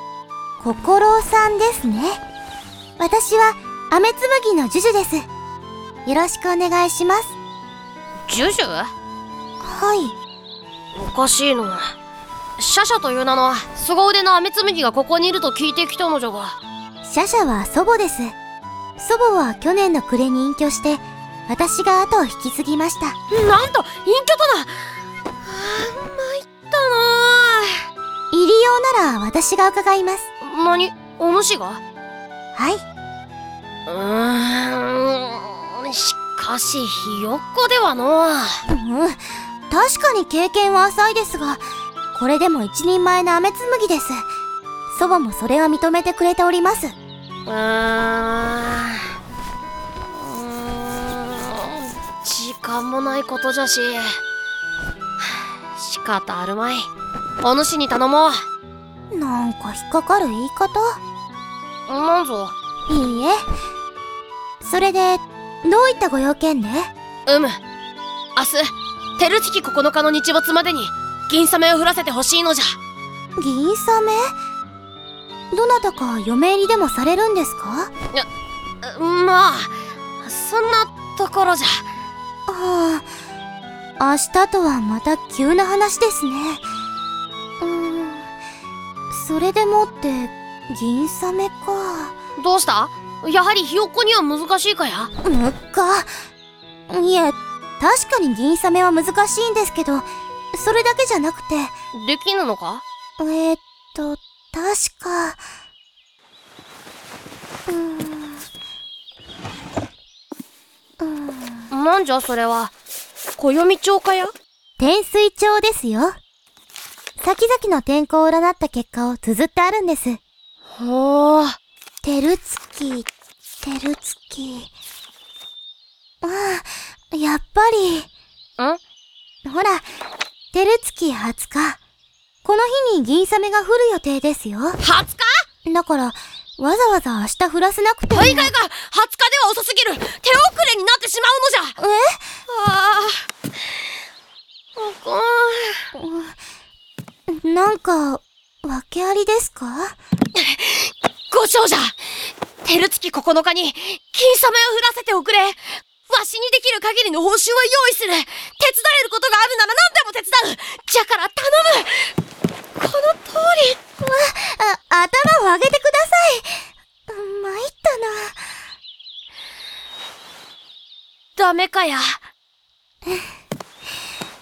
心さんですね私は雨紬のジュジュですよろしくお願いしますジュジュはいおかしいのシャシャという名の凄腕の雨紬がここにいると聞いてきたのじゃがシャシャは祖母です祖母は去年の暮れに隠居して私が後を引き継ぎましたなんと隠居とだあー参っ入り用なら私が伺いますたな何お主がはいうーんしかしひよっこではのうん確かに経験は浅いですがこれでも一人前の雨紬です祖母もそれは認めてくれておりますうーんうーん時間もないことじゃしはあ仕方あるまいお主に頼もうなんか引っかかる言い方なんぞいいえそれでどういったご用件でうむ明日照月9日の日没までに銀雨を降らせてほしいのじゃ銀雨どなたか嫁入りでもされるんですかまあそんなところじゃああ明日とはまた急な話ですねうーんそれでもって銀雨かどうしたやはりひよっこには難しいかやむっかいえ確かに銀雨は難しいんですけどそれだけじゃなくてできぬのかえー、っと確かうーんうーんなんじゃそれは暦町かや天水帳ですよ先々の天候を占った結果を綴ってあるんですほうてるつき、てるつき。ああ、やっぱんり。ほら、てるつき20日。この日に銀雨が降る予定ですよ。 20日だから、わざわざ明日降らせなくても。大会が20日では遅すぎる手遅れになってしまうのじゃえああなんか、訳ありですかご長者照月9日に金様を降らせておくれわしにできる限りの報酬は用意する手伝えることがあるなら何でも手伝うじゃから頼むこの通りあ、頭を上げてください。参ったダな。メかや